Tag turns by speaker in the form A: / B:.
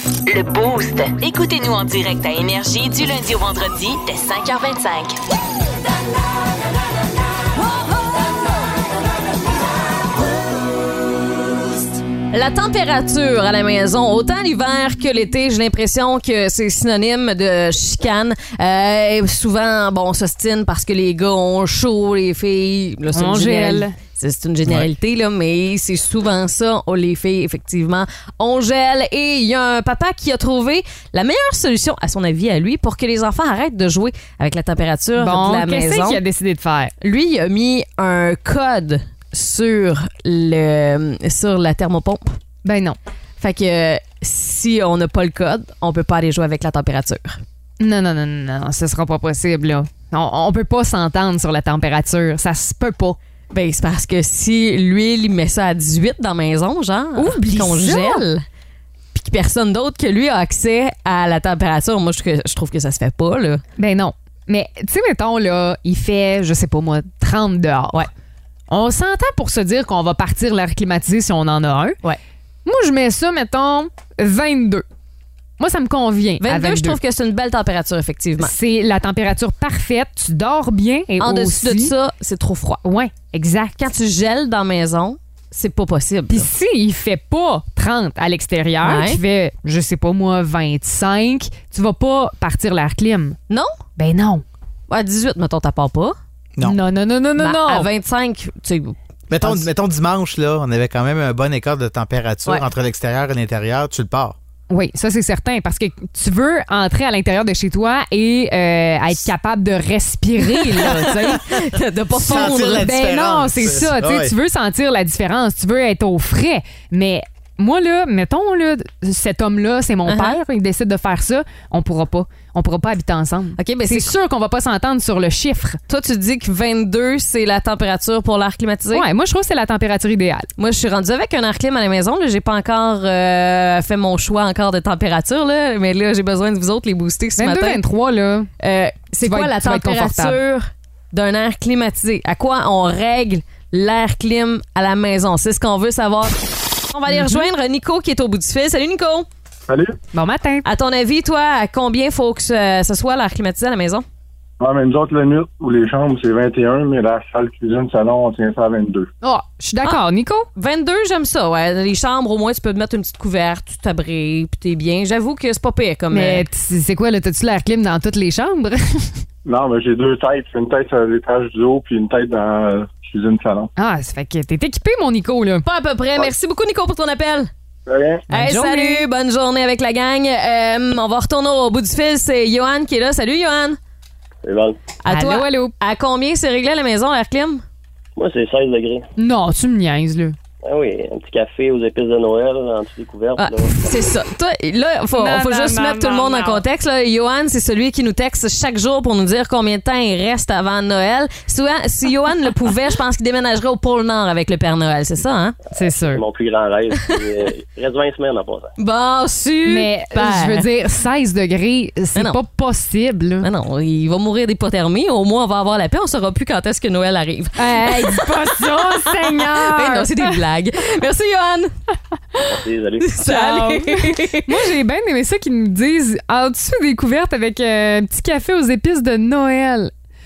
A: Le Boost. Écoutez-nous en direct à Énergie du lundi au vendredi dès 5h25.
B: La température à la maison, autant l'hiver que l'été, j'ai l'impression que c'est synonyme de chicane. Euh, et souvent, bon, on s'ostine parce que les gars ont chaud, les filles, là, c'est
C: On
B: une
C: gèle.
B: général- c'est c'est une généralité, là, mais c'est souvent ça. On les filles, effectivement, on gèle. Et il y a un papa qui a trouvé la meilleure solution, à son avis, à lui, pour que les enfants arrêtent de jouer avec la température de la
C: Bon,
B: maison
C: qu'est-ce qu'il a décidé de faire?
B: lui il a mis un code sur le sur la thermopompe.
C: Ben non.
B: Fait que si on n'a pas le code, on peut pas aller jouer avec la température.
C: Non, non, non, non, non, ce sera pas possible, là. On, on peut pas s'entendre sur la température. Ça se peut pas.
B: Ben c'est parce que si lui il met ça à 18 dans la maison, genre
C: Oublie
B: qu'on
C: ça!
B: gèle. Puis que personne d'autre que lui a accès à la température. Moi, je, je trouve que ça se fait pas, là.
C: Ben non. Mais, tu sais, mettons, là, il fait, je sais pas moi, 30 dehors.
B: Ouais.
C: On s'entend pour se dire qu'on va partir l'air climatisé si on en a un.
B: Ouais.
C: Moi, je mets ça, mettons, 22. Moi, ça me convient. à
B: 22, je trouve que c'est une belle température, effectivement.
C: c'est la température parfaite. Tu dors bien et
B: En
C: aussi...
B: dessous de ça, c'est trop froid.
C: Ouais, exact.
B: Quand tu gèles dans la maison, c'est pas possible.
C: Puis si il fait pas 30 à l'extérieur,
B: Ouais.
C: qui fait, je sais pas moi, 25, tu vas pas partir l'air clim.
B: Non?
C: Ben non.
B: À 18, mettons, t'as pas pas.
D: Non.
C: Non, Bah, non, non, non, non,
B: Ben,
C: non.
B: À 25, tu sais,
D: Mettons,
B: Pense-
D: mettons dimanche, là, on avait quand même un bon écart de température
B: Ouais.
D: entre l'extérieur et l'intérieur. Tu le pars.
C: Oui, ça c'est certain, parce que tu veux entrer à l'intérieur de chez toi et euh, être capable de respirer, là, tu sais.
B: de pas
D: Sentir
B: fondre.
D: la
C: Ben
D: différence.
C: non, c'est ça. tu sais,
D: Ouais.
C: Tu veux sentir la différence, tu veux être au frais. Mais moi, là, mettons, là, cet homme-là, c'est mon
B: Uh-huh.
C: père, il décide de faire ça, on pourra pas. On pourra pas habiter ensemble.
B: OK, ben
C: C'est
B: c'est
C: sûr qu'on va pas s'entendre sur le chiffre.
B: Toi, tu dis que 22, c'est la température pour l'air climatisé.
C: Ouais, moi, je trouve que c'est la température idéale.
B: Moi, je suis rendue avec un air clim à la maison. Là, j'ai pas encore euh, fait mon choix encore de température, là, mais là, j'ai besoin de vous autres les booster ce matin.
C: 22-23, là.
B: Euh, c'est
C: Tu vas
B: quoi
C: être-
B: la
C: tu vas être
B: température d'un air climatisé? À quoi on règle l'air clim à la maison? C'est ce qu'on veut savoir. On va
C: Mm-hmm.
B: aller rejoindre Nico qui est au bout du fil. Salut Nico!
E: Salut.
C: Bon matin.
B: À ton avis, toi, à combien faut que ce, ce soit l'air climatisé à la maison?
E: Ouais, mais nous autres, le nuit ou les chambres, c'est 21, mais la salle cuisine, salon, on tient ça à 22.
C: Oh, je suis d'accord, Nico.
B: 22, j'aime ça. Ouais. Les chambres, au moins, tu peux te mettre une petite couverte, tu t'abris, puis t'es bien. J'avoue que c'est pas pire comme. euh,
C: Mais t- c'est quoi, là? T'as-tu l'air clim dans toutes les chambres?
E: Non, mais j'ai deux têtes. Une tête sur l'étage du haut, puis une tête dans la cuisine, salon.
C: ah, ça fait que t'es équipé, mon Nico, là.
B: euh, pas à peu près. Merci beaucoup, Nico, pour ton appel.
E: Rien.
C: Bonne
B: Hey,
C: journée.
B: salut, bonne journée avec la gang. Euh, on va retourner au bout du fil. C'est Johan qui est là. Salut, Johan.
F: C'est bon.
B: À
C: allô,
B: toi.
C: allô.
B: À combien c'est réglé à la maison, l'air clim?
F: Moi, c'est 16 degrés.
C: Non, tu me niaises, là.
F: Ah oui, un petit café aux épices de Noël, en dessous des couvertes.
B: Ah,
F: là.
B: c'est ça. Toi, là, faut,
C: Non,
B: faut
C: non,
B: juste
C: non,
B: mettre tout le
C: non,
B: monde en
C: non.
B: contexte. là. Johan, c'est celui qui nous texte chaque jour pour nous dire combien de temps il reste avant Noël. Si, si Johan le pouvait, je pense qu'il déménagerait au pôle Nord avec le Père Noël, c'est ça, hein?
C: C'est
F: C'est
C: sûr.
F: mon plus grand rêve. Puis, euh, il reste 20 semaines en passant.
B: Bon, super.
C: Mais euh, je veux dire, 16 degrés, c'est
B: Mais non.
C: pas possible. là.
B: Ah non, il va mourir d'hypothermie. Au moins, on va avoir la paix. On saura plus quand est-ce que Noël arrive.
C: Hey, dis pas ça, Seigneur!
B: Ben non, c'est des blagues. Merci, Johan.
F: Désolé.
B: Salut.
C: Moi, j'ai bien aimé ça qu'ils nous disent en dessous des couvertes avec euh, un petit café aux épices de Noël.